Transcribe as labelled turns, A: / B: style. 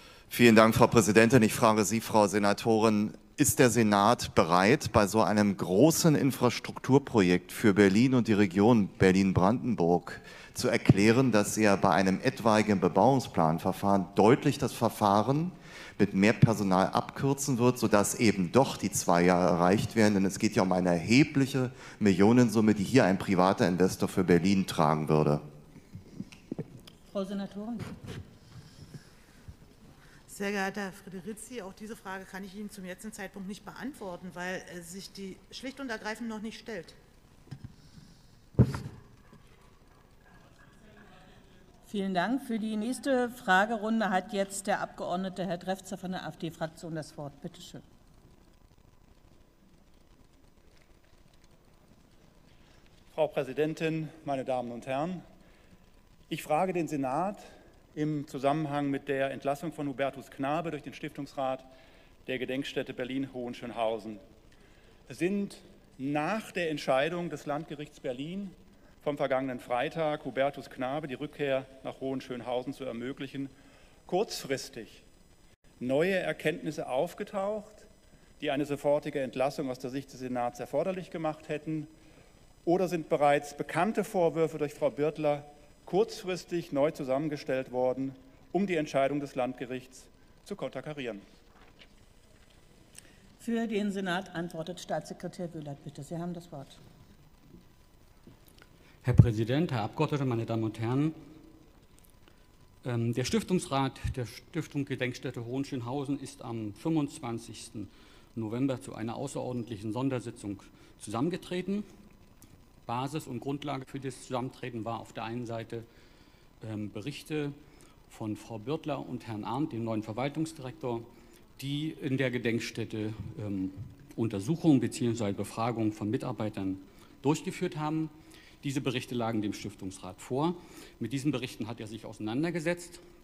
A: Vielen Dank, Frau Präsidentin. Ich frage Sie, Frau Senatorin, ist der Senat bereit, bei so einem großen Infrastrukturprojekt für Berlin und die Region Berlin-Brandenburg zu erklären, dass er bei einem etwaigen Bebauungsplanverfahren deutlich das Verfahren mit mehr Personal abkürzen wird, sodass eben doch die zwei Jahre erreicht werden. Denn es geht ja um eine erhebliche Millionensumme, die hier ein privater Investor für Berlin tragen würde.
B: Frau Senatorin.
C: Sehr geehrter Herr Friderizzi, auch diese Frage kann ich Ihnen zum jetzigen Zeitpunkt nicht beantworten, weil sich die schlicht und ergreifend noch nicht stellt.
B: Vielen Dank. Für die nächste Fragerunde hat jetzt der Abgeordnete Herr Drefzer von der AfD-Fraktion das Wort. Bitte schön.
D: Frau Präsidentin, meine Damen und Herren! Ich frage den Senat, im Zusammenhang mit der Entlassung von Hubertus Knabe durch den Stiftungsrat der Gedenkstätte Berlin-Hohenschönhausen sind nach der Entscheidung des Landgerichts Berlin vom vergangenen Freitag, Hubertus Knabe die Rückkehr nach Hohenschönhausen zu ermöglichen, kurzfristig neue Erkenntnisse aufgetaucht, die eine sofortige Entlassung aus der Sicht des Senats erforderlich gemacht hätten, oder sind bereits bekannte Vorwürfe durch Frau Birtler kurzfristig neu zusammengestellt worden, um die Entscheidung des Landgerichts zu konterkarieren.
B: Für den Senat antwortet Staatssekretär Wöhlert. Bitte, Sie haben das Wort.
E: Herr Präsident, Herr Abgeordneter, meine Damen und Herren! Ähm, der Stiftungsrat der Stiftung Gedenkstätte Hohenschönhausen ist am 25. November zu einer außerordentlichen Sondersitzung zusammengetreten. Basis und Grundlage für das Zusammentreten war auf der einen Seite ähm, Berichte von Frau Birtler und Herrn Arndt, dem neuen Verwaltungsdirektor, die in der Gedenkstätte ähm, Untersuchungen bzw. Befragungen von Mitarbeitern durchgeführt haben. Diese Berichte lagen dem Stiftungsrat vor. Mit diesen Berichten hat er sich auseinandergesetzt